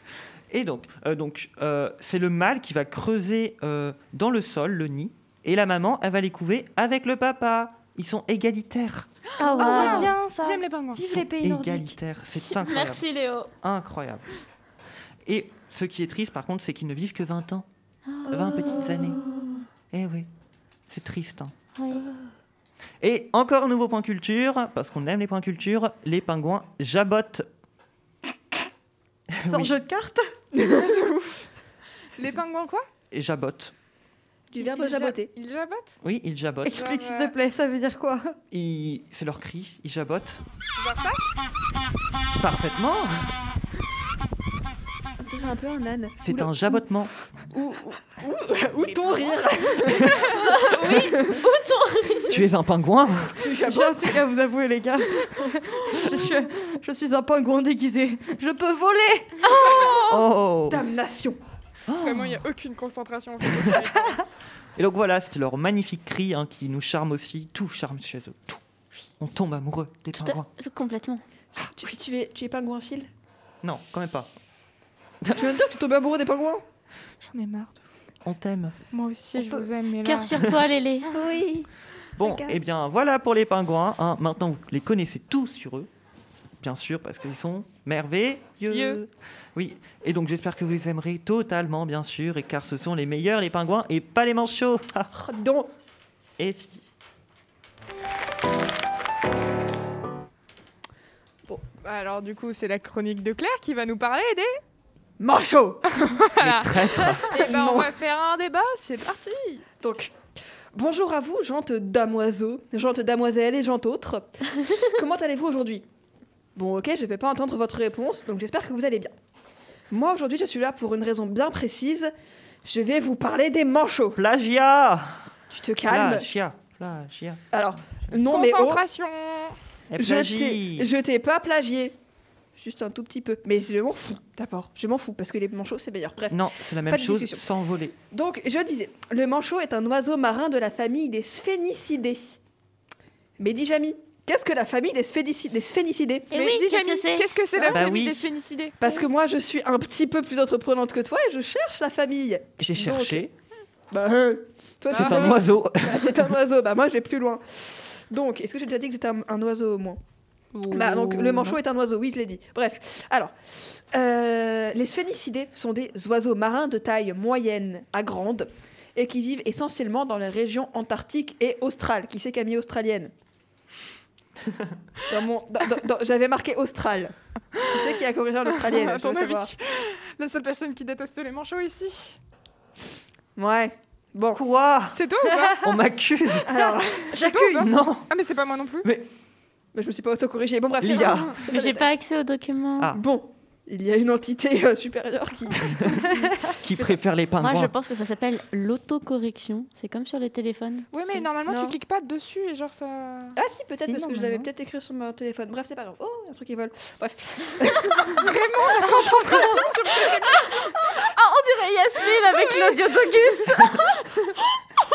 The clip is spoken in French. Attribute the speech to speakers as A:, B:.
A: Et donc, euh, donc euh, c'est le mâle qui va creuser euh, dans le sol le nid, et la maman, elle va les couver avec le papa. Ils sont égalitaires.
B: Oh,
C: Ah
D: Ah,
C: waouh.
D: c'est bien ça.
E: J'aime les pingouins.
A: Ils
D: Vive
A: sont
D: les pays nordiques.
A: égalitaires. C'est incroyable.
C: Merci Léo.
A: Incroyable. Et ce qui est triste, par contre, c'est qu'ils ne vivent que 20 ans.
D: Ah.
A: 20 petites années. Eh oui, c'est triste. hein.
C: Oui.
A: Et encore un nouveau point culture, parce qu'on aime les points culture, les pingouins jabotent.
D: C'est un
A: Oui.
D: jeu de cartes
E: Les pingouins quoi
A: Jabotent.
B: Du verbe
E: Ils ja-
B: jaboter.
E: Ils jabotent
A: Oui, ils jabotent.
D: Explique
E: Genre,
D: s'il te plaît, ça veut dire quoi
A: Ils- C'est leur cri, ils jabotent.
E: Genre ça
A: Parfaitement
B: On dirait un peu un âne.
A: C'est un jabotement.
B: Ou ton rire.
A: tu es un pingouin
D: J'ai un truc à vous avouer, les gars. je, suis, je suis un pingouin déguisé. Je peux voler
A: Oh
B: Damnation.
E: Vraiment, il n'y a aucune concentration. en fait.
A: Et donc voilà, c'était leur magnifique cri hein, qui nous charme aussi. Tout charme chez eux. Tout. On tombe amoureux des
C: Tout à-
A: pingouins.
C: Complètement.
B: Tu, tu es, tu es pingouin fil
A: Non, quand même pas.
B: Tu viens de dire que tu tombes amoureux des pingouins
E: J'en ai marre. de vous.
A: On t'aime.
E: Moi aussi,
D: On
E: je
D: peut-
E: vous aime. Mais là...
C: Cœur sur toi Lélé.
B: Oui.
A: Bon,
B: D'accord.
A: eh bien voilà pour les pingouins. hein. Maintenant, vous les connaissez tous sur eux. Bien sûr, parce qu'ils sont merveilleux.
E: Yeux.
A: Oui, et donc j'espère que vous les aimerez totalement, bien sûr, et car ce sont les meilleurs, les pingouins, et pas les manchots. Ah,
B: Oh, dis donc.
A: et si.
E: Alors du coup, c'est la chronique de Claire qui va nous parler des...
B: Manchot
E: Voilà.
A: Les traîtres.
E: Eh ben, on
B: Non.
E: va faire un débat, c'est parti
B: Donc, bonjour à vous, gentes damoiseaux, gentes damoiselles et gentes autres. Comment allez-vous aujourd'hui Bon, ok, je ne vais pas entendre votre réponse, donc j'espère que vous allez bien. Moi, aujourd'hui, je suis là pour une raison bien précise. Je vais vous parler des manchots.
A: Plagiat
B: Tu te calmes
A: Plagiat Plagiat
B: Alors, non, mais oh,
E: Concentration
A: Eh,
B: je
A: plagie.
B: t'ai- je t'ai pas plagié. Juste un tout petit peu. Mais je m'en fous, d'abord. Je m'en fous, parce que les manchots, c'est meilleur. Bref.
A: Non, c'est la même
B: Pas de
A: chose,
B: discussion.
A: s'envoler.
B: Donc, je disais, le manchot est un oiseau marin de la famille des sphénicidés. Mais dis Jamy, qu'est-ce que la famille des, sphénici- des sphénicidés
E: Mais
C: Et Eh oui,
E: dis,
C: qu'est-ce
E: Jamie,
C: que c'est
E: qu'est-ce que c'est la
A: Bah
E: famille
A: oui.
E: des sphénicidés
B: Parce que moi, je suis un petit peu plus entreprenante que toi et je cherche la famille.
A: J'ai
B: Donc,
A: cherché.
B: Bah, euh, toi,
A: C'est
B: t'es-
A: un oiseau.
B: Bah, c'est un oiseau. Bah, moi, je vais plus loin. Donc, est-ce que j'ai déjà dit que c'était un, un oiseau au moins Bah, donc, le manchot est un oiseau, oui, je l'ai dit. Bref, alors, euh, les sphénicidés sont des oiseaux marins de taille moyenne à grande et qui vivent essentiellement dans les régions antarctiques et australes. Qui c'est qui a mis australienne Dans mon- dans- dans- dans- J'avais marqué austral. Qui c'est qui a corrigé en australienne
E: À
B: Je veux
E: ton avis,
B: savoir.
E: la seule personne qui déteste les manchots ici,
B: Ouais. Bon,
A: Quoi
E: c'est toi ou pas
A: On m'accuse
B: alors,
E: J'accuse
A: Non
E: Ah mais c'est pas moi non plus
B: mais je me suis pas autocorrigée. Bon, bref, c'est
A: L'IA.
B: pas- c'est pas
C: Mais j'ai
B: la-
C: pas accès aux documents.
A: Ah,
B: Bon, il y a une entité euh, supérieure qui.
A: Qui préfère les pingouins
C: Moi, je pense que ça s'appelle l'autocorrection. C'est comme sur les téléphones.
E: Oui mais
B: C'est-
E: normalement
B: non.
E: tu cliques pas dessus et genre ça...
B: Ah si, peut-être
C: Si,
B: parce que je l'avais
C: normalement.
B: peut-être écrit sur mon téléphone. Bref, c'est pas grave. Oh, un truc qui vole. Bref.
C: Ah, on dirait Yasmine avec l'audio d'Auguste.